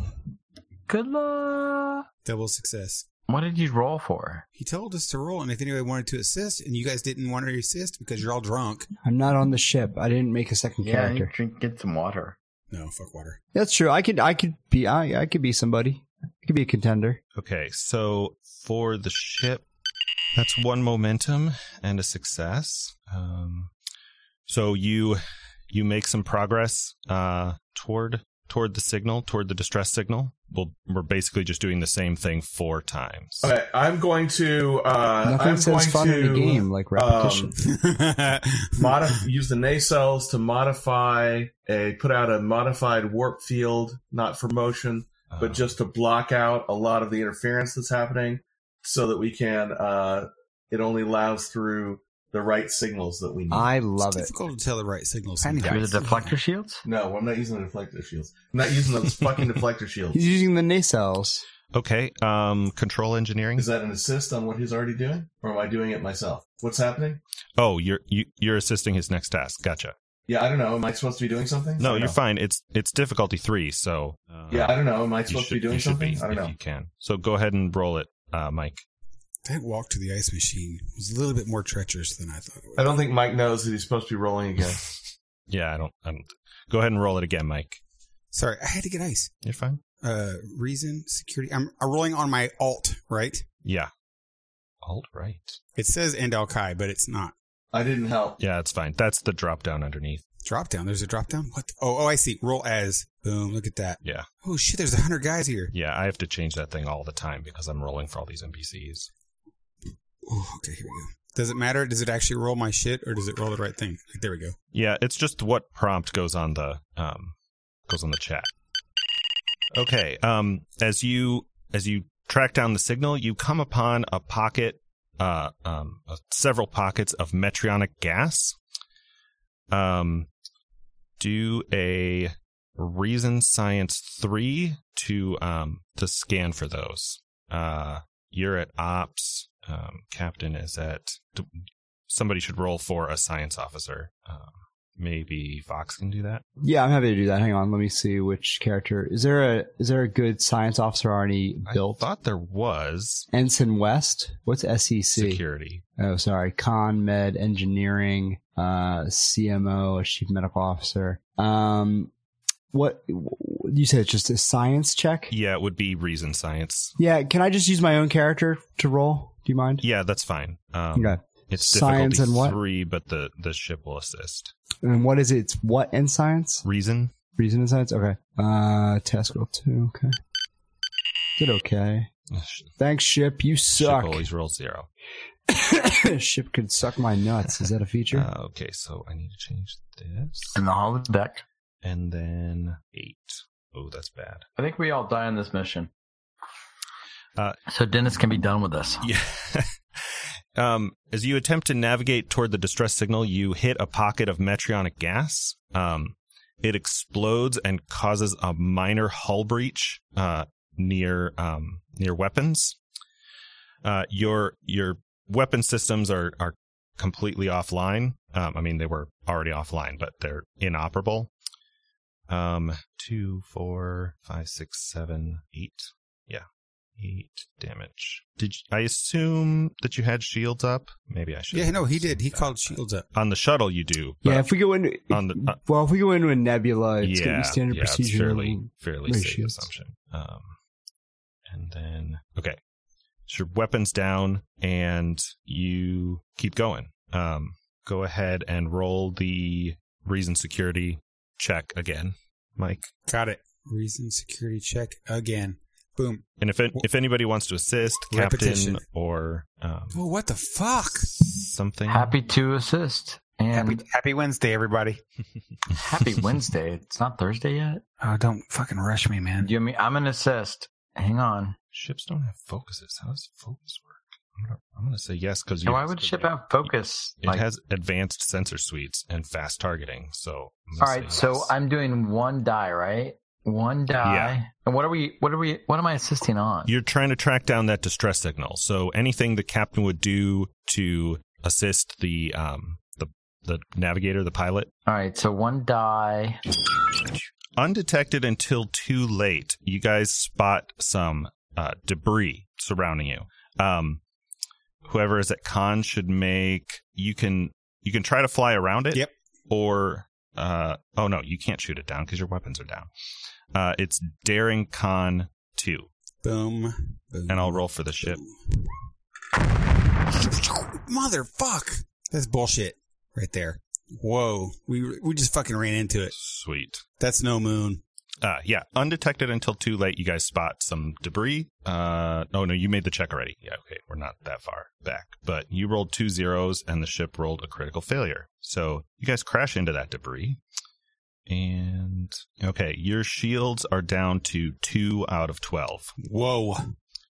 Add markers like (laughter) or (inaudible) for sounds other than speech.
Good luck. Double success. What did you roll for? He told us to roll, and if anybody wanted to assist, and you guys didn't want to assist because you're all drunk. I'm not on the ship. I didn't make a second character. drink. Get some water. No, fuck water. (laughs) That's true. I could I could be I, I could be somebody. I could be a contender. Okay, so for the ship, that's one momentum and a success. Um, so you you make some progress uh, toward toward the signal, toward the distress signal. We'll, we're basically just doing the same thing four times. Okay, I'm going to. Uh, Nothing I'm says going fun to in a game like repetition. um, modif- use the nacelles to modify a put out a modified warp field, not for motion, but Uh, just to block out a lot of the interference that's happening, so that we can. Uh, it only allows through the right signals that we need. I love it's it. difficult to tell the right signals. Penny Through sometimes. the deflector shields. no, I'm not using the deflector shields. I'm not using (laughs) those fucking deflector shields. He's using the nacelles. okay, um, control engineering. Is that an assist on what he's already doing, or am I doing it myself? What's happening? Oh, you're you, you're assisting his next task. Gotcha. Yeah, I don't know. Am I supposed to be doing something? No, Or you're fine. It's it's difficulty three, so uh, Yeah, I don't know. Am I you supposed should to be doing you should something? be I don't if know. you can. So go ahead and roll it, uh, Mike. That walk to the ice machine was a little bit more treacherous than I thought. It would. I don't think Mike knows that he's supposed to be rolling again. Yeah, I don't. I'm, go ahead and roll it again, Mike. Sorry, I had to get ice. You're fine. Uh, reason, security. I'm, I'm rolling on my alt, right? Yeah. All right. It says Andal Kai, but it's not. I didn't help. Yeah, it's fine. That's the drop down underneath. Drop down. There's a drop down. What? the- oh, oh, I see. Roll as. Boom. Look at that. Yeah, Oh shit. There's a hundred guys here. yeah. I have to change that thing all the time because I'm rolling for all these NPCs. Ooh, okay. Here we go. Does it matter? Does it actually roll my shit, or does it roll the right thing? Like, there we go. Yeah, it's just what prompt goes on the um goes on the chat. Okay, um as you as you track down the signal, you come upon a pocket uh um uh, several pockets of metrionic gas. Um do a reason science 3 to um to scan for those. Uh you're at ops, um captain is at somebody should roll for a science officer. Um, maybe Fox can do that. Yeah, I'm happy to do that. Hang on, let me see which character is there. A is there a good science officer already I built? thought there was Ensign West. What's SEC? security. Oh, sorry. Con Med Engineering, uh, CMO, Chief Medical Officer. Um, what you said? It's just a science check. Yeah, it would be reason science. Yeah. Can I just use my own character to roll? Do you mind? Yeah, that's fine. Um, okay. It's Science difficulty and what? three, but the the ship will assist. And what is it? It's what and science? Reason. Reason and science? Okay. Uh, task roll two. Okay. Did okay. Ship Thanks, ship. You suck. always rolls zero. (coughs) ship could suck my nuts. Is that a feature? Uh, okay, so I need to change this, in the holodeck. and then eight. Oh, that's bad. (laughs) I think we all die on this mission. Uh, so Dennis can be done with this. Yeah. um, as you attempt to navigate toward the distress signal, you hit a pocket of metrionic gas. Um, it explodes and causes a minor hull breach uh, near um, near weapons. Uh, your your weapon systems are are completely offline. Um, I mean, they were already offline, but they're inoperable. Um, two, four, five, six, seven, eight eight damage. Did you, I assume that you had shields up? Maybe I should. Yeah, no, he did. He assume called that. shields up. on the shuttle. You do. but yeah. If we go into on the uh, well, if we go into a nebula, it's yeah, gonna be standard yeah, it's procedure. fairly fairly no safe shields. assumption. Um, and then okay, so your weapons down, and you keep going. Um, go ahead and roll the reason security check again, Mike. Got it. Reason security check again. Boom. And if it, if anybody wants to assist, captain Repetition. or um, Oh, what the fuck? something, Happy to assist. Happy, And happy Wednesday, everybody. happy, Wednesday. It's not Thursday yet. Oh, don't fucking rush me, man. You mean I'm an assist. Hang on. Ships don't have focuses. How does focus work? I'm gonna, I'm gonna say yes because Why would ship have focus? It has advanced sensor suites and fast targeting. So I'm all gonna right. say So yes. I'm doing one die, right? One die. Yeah. And what are we? What are we? What am I assisting on? you're trying to track down that distress signal. So anything the captain would do to assist the um the the navigator, the pilot, all right. So one die. undetected until too late, you guys spot some uh, debris surrounding you. Um, whoever is at con should make you can you can try to fly around it. Yep. Or uh, oh no, you can't shoot it down because your weapons are down. Uh, it's daring con two, Boom. Boom. and I'll roll for the ship. (laughs) Motherfuck. That's bullshit right there. Whoa. We we just fucking ran into it. Sweet. That's no moon. Uh, yeah, undetected until too late. You guys spot some debris. Uh, oh no, you made the check already. Yeah, okay, we're not that far back, but you rolled two zeros and the ship rolled a critical failure. So you guys crash into that debris, and okay, your shields are down to two out of twelve. Whoa.